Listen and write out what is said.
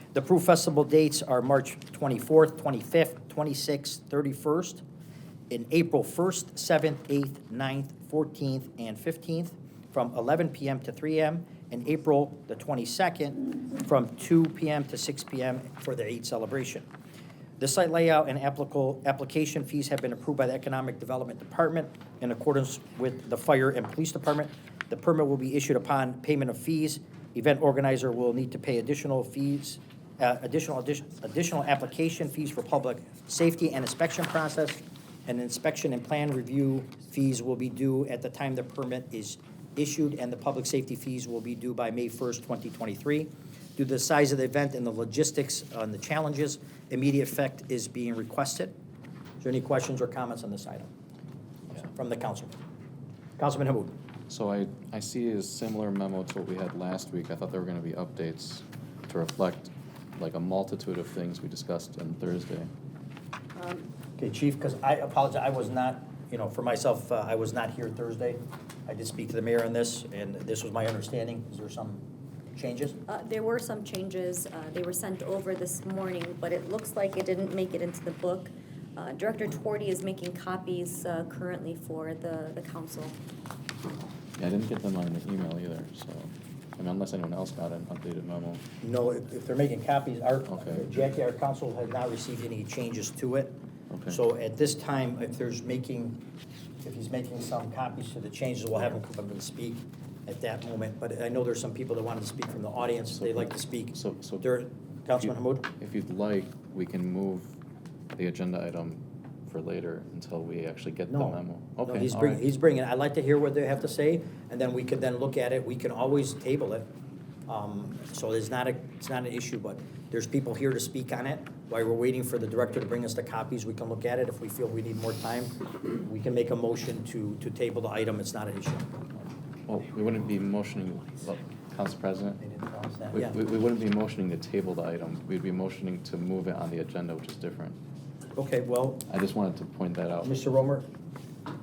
The Proof Festival dates are March 24th, 25th, 26th, 31st, in April 1st, 7th, 8th, 9th, 14th, and 15th, from 11 PM to 3 AM, and April the 22nd, from 2 PM to 6 PM for the Eid celebration. The site layout and applicable, application fees have been approved by the Economic Development Department in accordance with the Fire and Police Department. The permit will be issued upon payment of fees. Event organizer will need to pay additional fees, uh, additional, addition- additional application fees for public safety and inspection process. And inspection and plan review fees will be due at the time the permit is issued, and the public safety fees will be due by May 1st, 2023. Due to the size of the event and the logistics and the challenges, immediate effect is being requested. Is there any questions or comments on this item from the council? Councilman Hamud? So I, I see a similar memo to what we had last week. I thought there were gonna be updates to reflect like a multitude of things we discussed on Thursday. Okay, Chief, because I apologize, I was not, you know, for myself, uh, I was not here Thursday. I did speak to the mayor on this, and this was my understanding. Is there some changes? Uh, There were some changes. Uh, They were sent over this morning, but it looks like it didn't make it into the book. Uh, Director Twardy is making copies uh, currently for the, the council. Yeah, I didn't get them on an email either, so, I mean, unless anyone else got an updated memo. No, if if they're making copies, our, Okay. Jackie, our council has not received any changes to it. Okay. So at this time, if there's making, if he's making some copies to the changes, we'll have him come up and speak at that moment. But I know there's some people that wanted to speak from the audience, they like to speak. So- so- During- Councilman Hamud? If you'd like, we can move the agenda item for later until we actually get the No. memo. No, Okay, he's all bringing, right. he's bringing, I'd like to hear what they have to say, and then we could then look at it, we can always table it. Um, So it's not a, it's not an issue, but there's people here to speak on it. While we're waiting for the director to bring us the copies, we can look at it. If we feel we need more time, we can make a motion to, to table the item, it's not an issue. Well, we wouldn't be motioning, well, Council President? We, Yeah, we we wouldn't be motioning to table the item, we'd be motioning to move it on the agenda, which is different. okay, well, I just wanted to point that out. Mr. Romer,